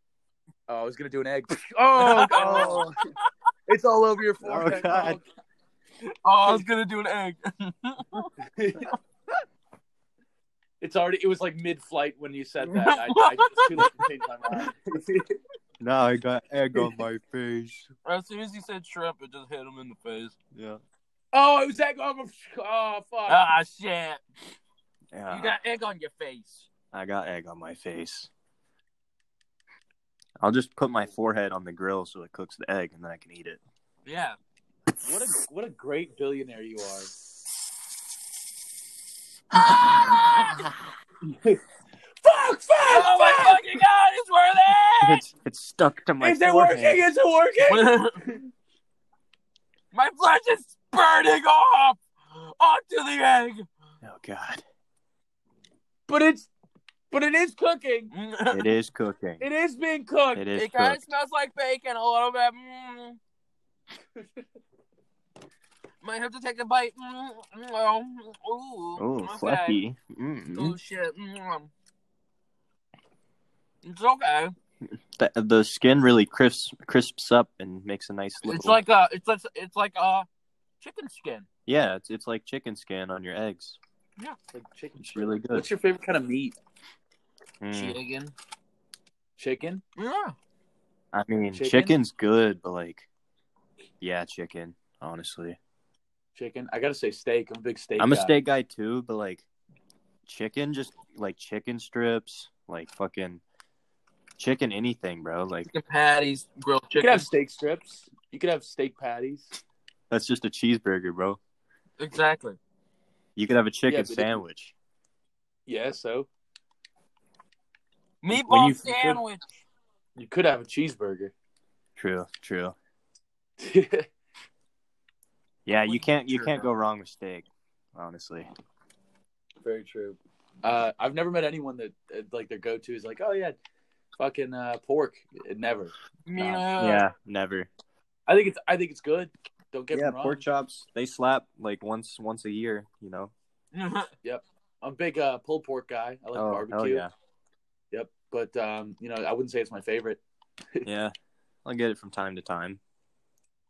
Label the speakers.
Speaker 1: Oh, I was gonna do an egg. Oh,
Speaker 2: Oh.
Speaker 1: God. it's all over your
Speaker 2: Oh
Speaker 1: forehead.
Speaker 2: god.
Speaker 3: Oh, I was gonna do an egg.
Speaker 1: It's already. It was like mid-flight when you said that. I, I it's too late to change my mind.
Speaker 2: Now I got egg on my face.
Speaker 3: as soon as he said shrimp, it just hit him in the face.
Speaker 2: Yeah.
Speaker 1: oh, it was egg. Oh, oh fuck.
Speaker 3: Ah, shit.
Speaker 2: Yeah.
Speaker 3: You got egg on your face.
Speaker 2: I got egg on my face. I'll just put my forehead on the grill so it cooks the egg and then I can eat it.
Speaker 3: Yeah.
Speaker 1: What a what a great billionaire you are. Fuck! Fuck!
Speaker 3: Oh my fucking god, it's worth
Speaker 2: It's it's stuck to my
Speaker 1: Is it
Speaker 2: forehead.
Speaker 1: working? Is it working?
Speaker 3: it! my flesh is burning off onto the egg.
Speaker 2: Oh god.
Speaker 1: But it's but it is cooking.
Speaker 2: It is cooking.
Speaker 1: It is being cooked.
Speaker 2: It is
Speaker 3: It kind of
Speaker 2: cooked.
Speaker 3: smells like bacon a little bit. Mm. Might have to take a bite. Mm. mm, oh, Ooh,
Speaker 2: Oh,
Speaker 3: okay.
Speaker 2: fluffy. Mm.
Speaker 3: Oh shit. Mm. It's okay.
Speaker 2: The, the skin really crisps crisps up and makes a nice little.
Speaker 3: It's like a, it's like, it's like a chicken skin.
Speaker 2: yeah, it's it's like chicken skin on your eggs.
Speaker 1: Like chicken.
Speaker 2: It's really good.
Speaker 1: What's your favorite kind of meat?
Speaker 2: Mm.
Speaker 3: Chicken.
Speaker 1: Chicken.
Speaker 3: Yeah.
Speaker 2: I mean,
Speaker 1: Chicken?
Speaker 2: chicken's good, but like, yeah, chicken. Honestly,
Speaker 1: Chicken. I gotta say steak. I'm a big steak.
Speaker 2: I'm a
Speaker 1: guy.
Speaker 2: steak guy too, but like, chicken just like chicken strips, like fucking chicken anything, bro. Like
Speaker 3: Chicken patties, grilled
Speaker 1: You
Speaker 3: chicken.
Speaker 1: could have steak strips. You could have steak patties.
Speaker 2: that's just a cheeseburger, bro.
Speaker 3: Exactly.
Speaker 2: You could have a chicken
Speaker 1: but it-
Speaker 2: sandwich.
Speaker 1: Yeah, so
Speaker 3: Meatball
Speaker 2: you-
Speaker 3: sandwich.
Speaker 1: you could have a cheeseburger.
Speaker 2: True, true.
Speaker 1: yeah,
Speaker 2: Yeah,
Speaker 3: Well,
Speaker 2: you can't you
Speaker 3: sure.
Speaker 2: can't go wrong with steak, honestly.
Speaker 1: very true. Uh, I've never met anyone that uh, like their go-to is like, oh yeah, fucking uh, pork. Never. Uh,
Speaker 3: Yeah.
Speaker 2: yeah, never.
Speaker 1: I think it's I think it's good. Don't get
Speaker 2: Yeah,
Speaker 1: me wrong.
Speaker 2: pork chops they slap like once once a year, you know.
Speaker 1: I'm a big uh, pulled pork guy. I like
Speaker 2: oh,
Speaker 1: barbecue.
Speaker 2: hell yeah,
Speaker 1: Yep. But um, you know, I wouldn't say it's my favorite.
Speaker 2: yeah. I'll get it from time to time.